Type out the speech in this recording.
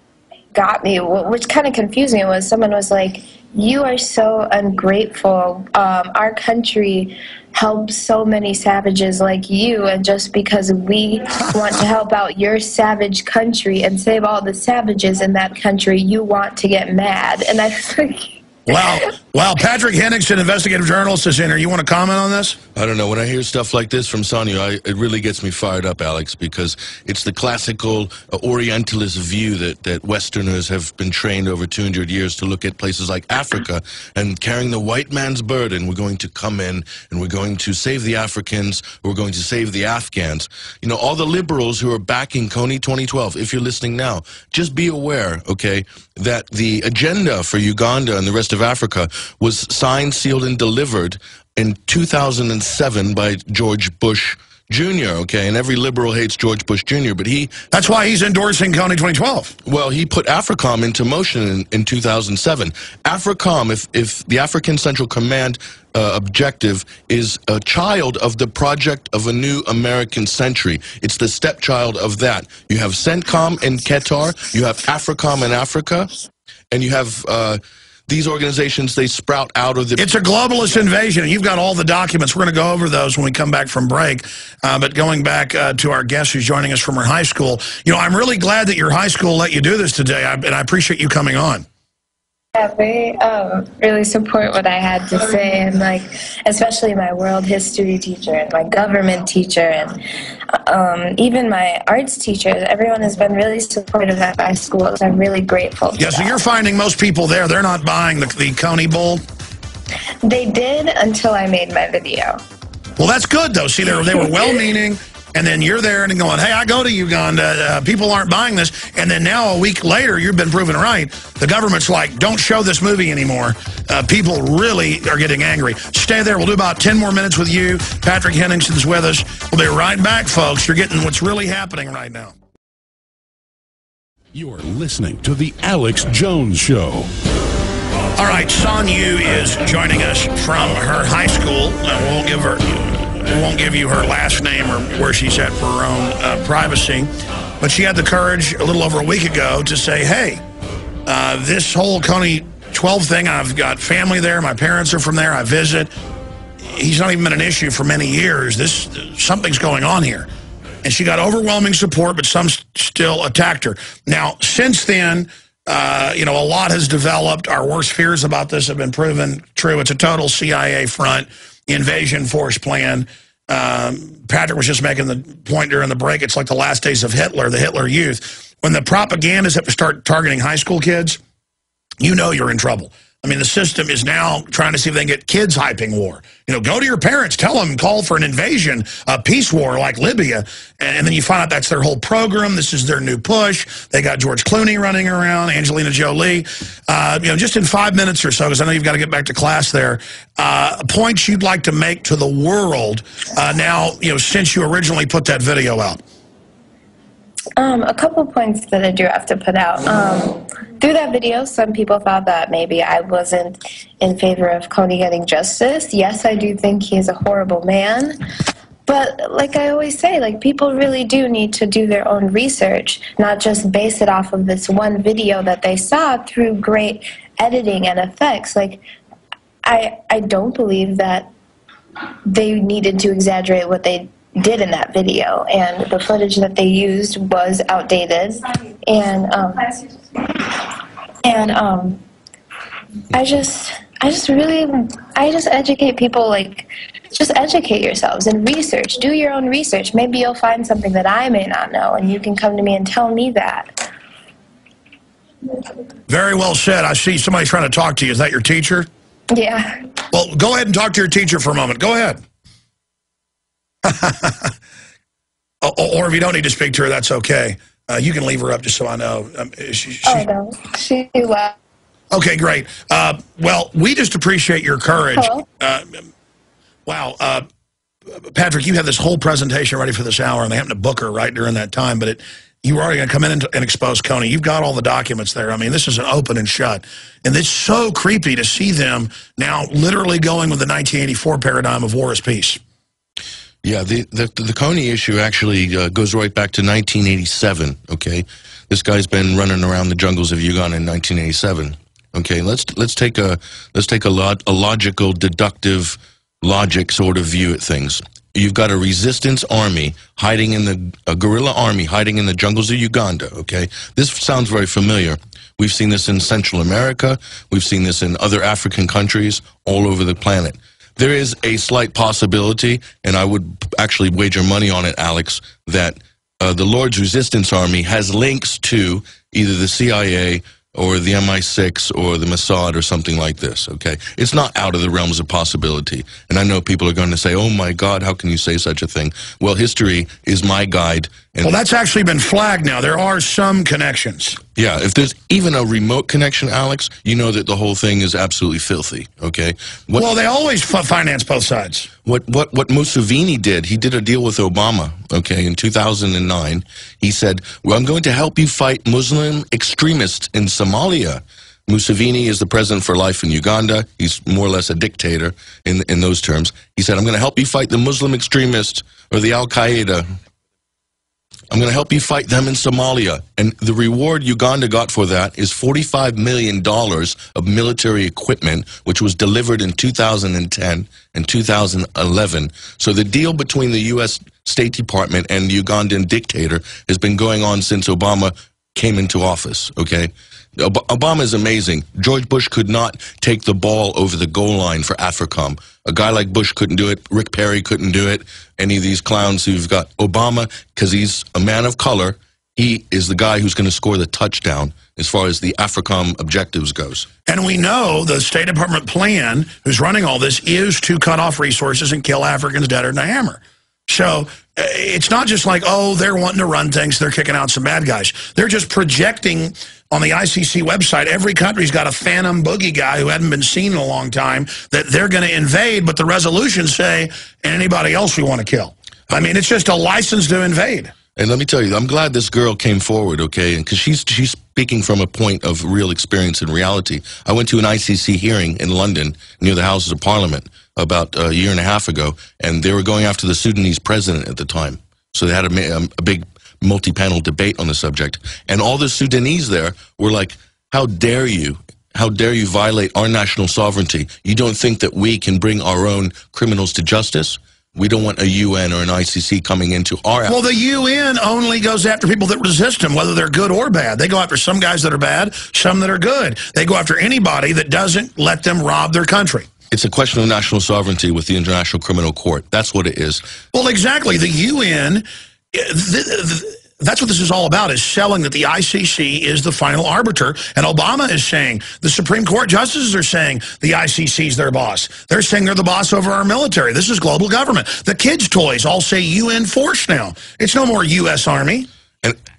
got me, which kind of confused me, was someone was like, "You are so ungrateful. Um, our country helps so many savages like you, and just because we want to help out your savage country and save all the savages in that country, you want to get mad." And I was like. Wow. Wow. Patrick Henningsen, investigative journalist, is in here. You want to comment on this? I don't know. When I hear stuff like this from Sonia, I, it really gets me fired up, Alex, because it's the classical uh, Orientalist view that, that Westerners have been trained over 200 years to look at places like Africa and carrying the white man's burden. We're going to come in and we're going to save the Africans. We're going to save the Afghans. You know, all the liberals who are backing Kony 2012, if you're listening now, just be aware, okay, that the agenda for Uganda and the rest of Africa was signed, sealed, and delivered in 2007 by George Bush Jr., okay, and every liberal hates George Bush Jr., but he... That's why he's endorsing Kony 2012. Well, he put AFRICOM into motion in, in 2007. AFRICOM, if, if the African Central Command uh, objective is a child of the project of a new American century. It's the stepchild of that. You have CENTCOM in Qatar, you have AFRICOM in Africa, and you have... Uh, these organizations, they sprout out of the... It's a globalist invasion. You've got all the documents. We're going to go over those when we come back from break. Uh, but going back uh, to our guest who's joining us from her high school, you know, I'm really glad that your high school let you do this today, and I appreciate you coming on. Yeah, they um, really support what I had to say, and like especially my world history teacher and my government teacher, and um, even my arts teachers. Everyone has been really supportive at my school, so I'm really grateful. Yeah, so that. you're finding most people there, they're not buying the, the Kony Bull? They did until I made my video. Well, that's good, though. See, they were, they were well-meaning. And then you're there and going, hey, I go to Uganda, uh, people aren't buying this, and then now a week later, you've been proven right. The government's like, don't show this movie anymore. Uh, people really are getting angry. Stay there. We'll do about 10 more minutes with you. Patrick Henningsen's with us. We'll be right back, folks. You're getting what's really happening right now. You're listening to The Alex Jones Show. All right, Sanyu is joining us from her high school. Uh, we'll give her won't give you her last name or where she's at for her own uh, privacy. But she had the courage a little over a week ago to say, hey, uh, this whole Kony 12 thing, I've got family there. My parents are from there. I visit. He's not even been an issue for many years. This Something's going on here. And she got overwhelming support, but some still attacked her. Now, since then, uh, you know, a lot has developed. Our worst fears about this have been proven true. It's a total CIA front invasion force plan. Um, Patrick was just making the point during the break. It's like the last days of Hitler, the Hitler Youth. When the propagandists have to start targeting high school kids, you know you're in trouble. I mean, the system is now trying to see if they can get kids hyping war. You know, go to your parents, tell them, call for an invasion, a peace war like Libya, and then you find out that's their whole program. This is their new push. They got George Clooney running around, Angelina Jolie. Uh, you know, just in five minutes or so, because I know you've got to get back to class there, uh, points you'd like to make to the world uh, now, you know, since you originally put that video out. Um, a couple points that I do have to put out. Um, through that video, some people thought that maybe I wasn't in favor of Kony getting justice. Yes, I do think he is a horrible man. But like I always say, like people really do need to do their own research, not just base it off of this one video that they saw through great editing and effects. Like I I don't believe that they needed to exaggerate what they did in that video, and the footage that they used was outdated, and um, and um, I just I just really I just educate people like just educate yourselves and research. Do your own research. Maybe you'll find something that I may not know, and you can come to me and tell me that. Very well said. I see somebody trying to talk to you. Is that your teacher? Yeah. Well, go ahead and talk to your teacher for a moment. Go ahead. or if you don't need to speak to her, that's okay. Uh, you can leave her up just so I know. Um, she, she, oh, no. She left. Okay, great. Uh, well, we just appreciate your courage. Uh, wow. Uh, Patrick, you had this whole presentation ready for this hour, and they happened to book her right during that time, but it, you were already going to come in and, and, expose Kony. You've got all the documents there. I mean, this is an open and shut. And it's so creepy to see them now literally going with the 1984 paradigm of war is peace. Yeah, the, the, the Kony issue actually uh, goes right back to 1987, okay? This guy's been running around the jungles of Uganda in 1987. Okay, let's let's take a let's take a, log, a logical, deductive, logic sort of view at things. You've got a resistance army hiding in the a guerrilla army hiding in the jungles of Uganda. Okay, this sounds very familiar. We've seen this in Central America. We've seen this in other African countries all over the planet. There is a slight possibility, and I would actually wager money on it, Alex, that uh, the Lord's Resistance Army has links to either the CIA or the MI6 or the Mossad or something like this, okay? It's not out of the realms of possibility. And I know people are going to say, oh my God, how can you say such a thing? Well, history is my guide. Well, that's actually been flagged now. There are some connections. Yeah, if there's even a remote connection, Alex, you know that the whole thing is absolutely filthy, okay? What, well, they always finance both sides. What, what, what Museveni did, he did a deal with Obama, okay, in 2009. He said, well, I'm going to help you fight Muslim extremists in Somalia. Museveni is the president for life in Uganda. He's more or less a dictator in, in those terms. He said, I'm going to help you fight the Muslim extremists or the Al-Qaeda I'm going to help you fight them in Somalia. And the reward Uganda got for that is $45 million of military equipment, which was delivered in 2010 and 2011. So the deal between the U.S. State Department and the Ugandan dictator has been going on since Obama came into office, okay? Obama is amazing. George Bush could not take the ball over the goal line for AFRICOM. A guy like Bush couldn't do it. Rick Perry couldn't do it. Any of these clowns who've got Obama, because he's a man of color, he is the guy who's going to score the touchdown as far as the AFRICOM objectives goes. And we know the State Department plan, who's running all this, is to cut off resources and kill Africans deader than a hammer. So uh, it's not just like, oh, they're wanting to run things, they're kicking out some bad guys. They're just projecting on the ICC website, every country's got a phantom boogie guy who hadn't been seen in a long time that they're going to invade, but the resolutions say anybody else we want to kill. I mean, it's just a license to invade. And let me tell you, I'm glad this girl came forward, okay? Because she's she's speaking from a point of real experience and reality. I went to an ICC hearing in London near the Houses of Parliament about a year and a half ago, and they were going after the Sudanese president at the time. So they had a, um, a big multi-panel debate on the subject, and all the Sudanese there were like, "How dare you? How dare you violate our national sovereignty? You don't think that we can bring our own criminals to justice?" We don't want a UN or an ICC coming into our... Well, the UN only goes after people that resist them, whether they're good or bad. They go after some guys that are bad, some that are good. They go after anybody that doesn't let them rob their country. It's a question of national sovereignty with the International Criminal Court. That's what it is. Well, exactly. The UN... That's what this is all about, is selling that the ICC is the final arbiter. And Obama is saying, the Supreme Court justices are saying the ICC is their boss. They're saying they're the boss over our military. This is global government. The kids' toys all say UN force now. It's no more U.S. Army. And